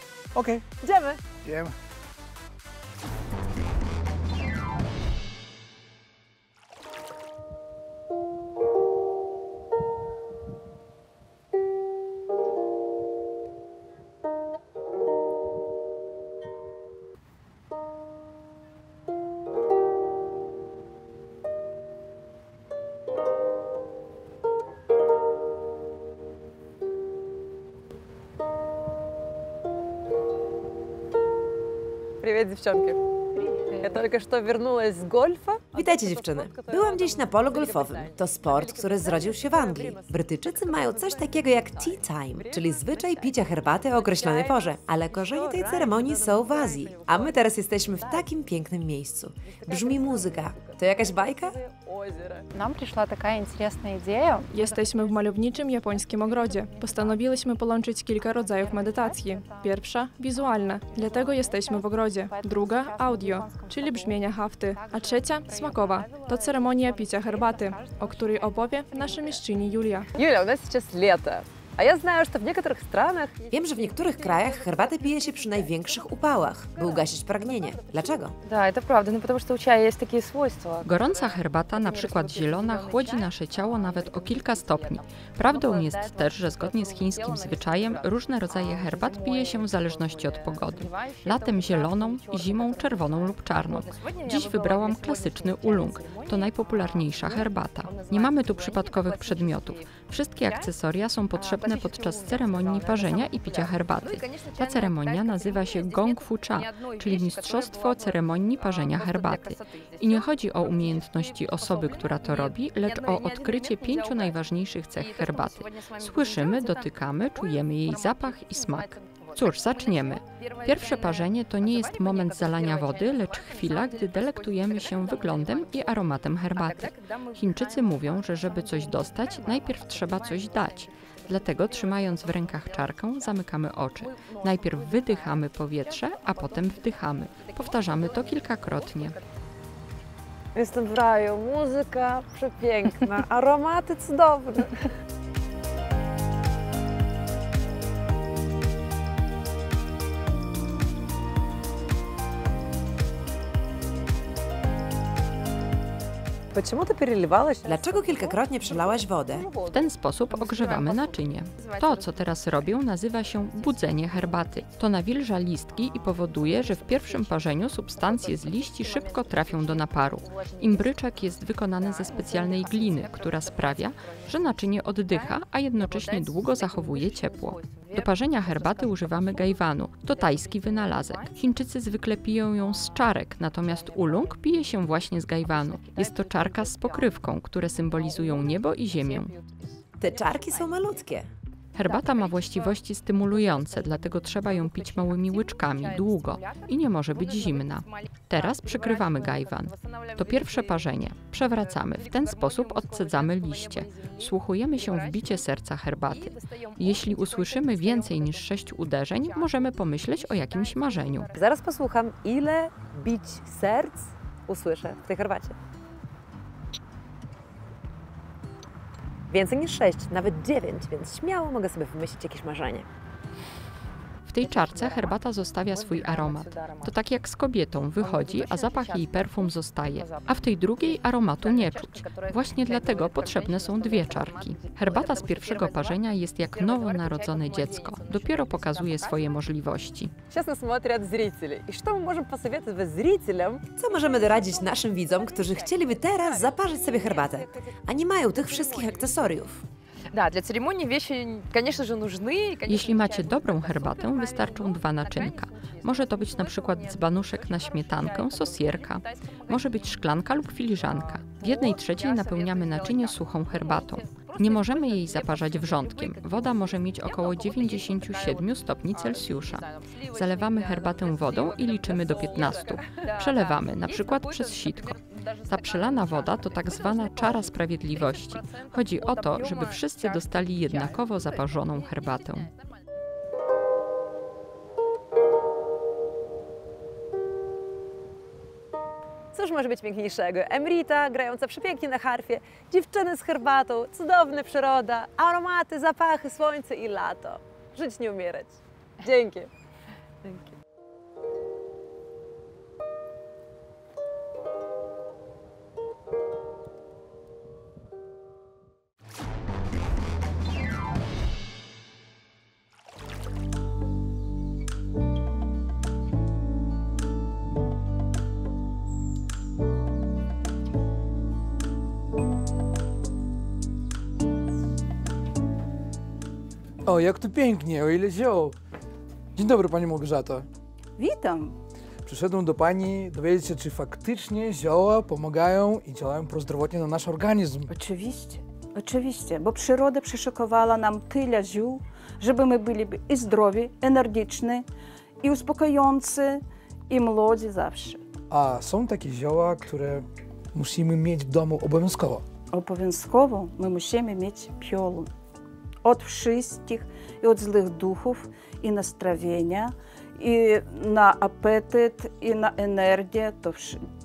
Okej, Idziemy. wiemy. Привет, девчонки. Ja tylko что вернулась z golfa. Witajcie dziewczyny. Byłam dziś na polu golfowym. To sport, który zrodził się w Anglii. Brytyjczycy mają coś takiego jak tea time, czyli zwyczaj picia herbaty o określonej porze. Ale korzenie tej ceremonii są w Azji. A my teraz jesteśmy w takim pięknym miejscu. Brzmi muzyka. To jakaś bajka? Nam przyszła taka interesna idea. Jesteśmy w malowniczym japońskim ogrodzie. Postanowiłyśmy połączyć kilka rodzajów medytacji. Pierwsza – wizualna, dlatego jesteśmy w ogrodzie. Druga – audio, czyli brzmienia hafty. A trzecia – smakowa. To ceremonia picia herbaty, o której opowie nasza mistrzyni Julia. Julia, u nas jest lato. A ja znałam, że w niektórych странach... Wiem, że w niektórych krajach herbatę pije się przy największych upałach, by ugasić pragnienie. Dlaczego? Tak, to prawda, no ponieważ to u ciebie jest takie swojstwo. Gorąca herbata, na przykład zielona, chłodzi nasze ciało nawet o kilka stopni. Prawdą jest też, że zgodnie z chińskim zwyczajem różne rodzaje herbat pije się w zależności od pogody. Latem zieloną, zimą czerwoną lub czarną. Dziś wybrałam klasyczny ulung. To najpopularniejsza herbata. Nie mamy tu przypadkowych przedmiotów. Wszystkie akcesoria są potrzebne podczas ceremonii parzenia i picia herbaty. Ta ceremonia nazywa się Gong Fu Cha, czyli Mistrzostwo Ceremonii Parzenia Herbaty. I nie chodzi o umiejętności osoby, która to robi, lecz o odkrycie pięciu najważniejszych cech herbaty. Słyszymy, dotykamy, czujemy jej zapach i smak. Cóż, zaczniemy. Pierwsze parzenie to nie jest moment zalania wody, lecz chwila, gdy delektujemy się wyglądem i aromatem herbaty. Chińczycy mówią, że żeby coś dostać, najpierw trzeba coś dać. Dlatego trzymając w rękach czarkę, zamykamy oczy. Najpierw wydychamy powietrze, a potem wdychamy. Powtarzamy to kilkakrotnie. Jestem w raju, muzyka przepiękna, aromaty cudowne. Dlaczego kilkakrotnie przelałaś wodę? W ten sposób ogrzewamy naczynie. To, co teraz robię, nazywa się budzenie herbaty. To nawilża listki i powoduje, że w pierwszym parzeniu substancje z liści szybko trafią do naparu. Imbryczek jest wykonany ze specjalnej gliny, która sprawia, że naczynie oddycha, a jednocześnie długo zachowuje ciepło. Do parzenia herbaty używamy gajwanu. To tajski wynalazek. Chińczycy zwykle piją ją z czarek, natomiast ulung pije się właśnie z gajwanu. Jest to czarka z pokrywką, które symbolizują niebo i ziemię. Te czarki są malutkie. Herbata ma właściwości stymulujące, dlatego trzeba ją pić małymi łyczkami, długo i nie może być zimna. Teraz przykrywamy gajwan. To pierwsze parzenie. Przewracamy. W ten sposób odcedzamy liście. Słuchujemy się w bicie serca herbaty. Jeśli usłyszymy więcej niż sześć uderzeń, możemy pomyśleć o jakimś marzeniu. Zaraz posłucham, ile bić serc usłyszę w tej herbacie. Więcej niż sześć, nawet dziewięć, więc śmiało mogę sobie wymyślić jakieś marzenie. W tej czarce herbata zostawia swój aromat. To tak jak z kobietą, wychodzi, a zapach jej perfum zostaje. A w tej drugiej aromatu nie czuć. Właśnie dlatego potrzebne są dwie czarki. Herbata z pierwszego parzenia jest jak nowonarodzone dziecko. Dopiero pokazuje swoje możliwości. Co możemy doradzić naszym widzom, którzy chcieliby teraz zaparzyć sobie herbatę, a nie mają tych wszystkich akcesoriów? Jeśli macie dobrą herbatę, wystarczą dwa naczynka. Może to być na przykład dzbanuszek na śmietankę, sosierka. Może być szklanka lub filiżanka. W jednej trzeciej napełniamy naczynie suchą herbatą. Nie możemy jej zaparzać wrzątkiem. Woda może mieć około 97 stopni Celsjusza. Zalewamy herbatę wodą i liczymy do 15. Przelewamy, na przykład przez sitko. Ta przelana woda to tak zwana czara sprawiedliwości. Chodzi o to, żeby wszyscy dostali jednakowo zaparzoną herbatę. Cóż może być piękniejszego? Emrita grająca przepięknie na harfie, dziewczyny z herbatą, cudowna przyroda, aromaty, zapachy, słońce i lato. Żyć nie umierać. Dzięki. Dzięki. O, jak tu pięknie, o ile zioł. Dzień dobry, Pani Małgorzata. Witam. Przyszedłem do Pani dowiedzieć się, czy faktycznie zioła pomagają i działają prozdrowotnie na nasz organizm. Oczywiście, oczywiście, bo przyroda przyszykowała nam tyle ziół, żeby my byli i zdrowi, energiczni, i uspokajający, i młodzi zawsze. A są takie zioła, które musimy mieć w domu obowiązkowo. Obowiązkowo my musimy mieć piolun. Od wszystkich, i od złych duchów, i nastrawienia, i na apetyt, i na energię, to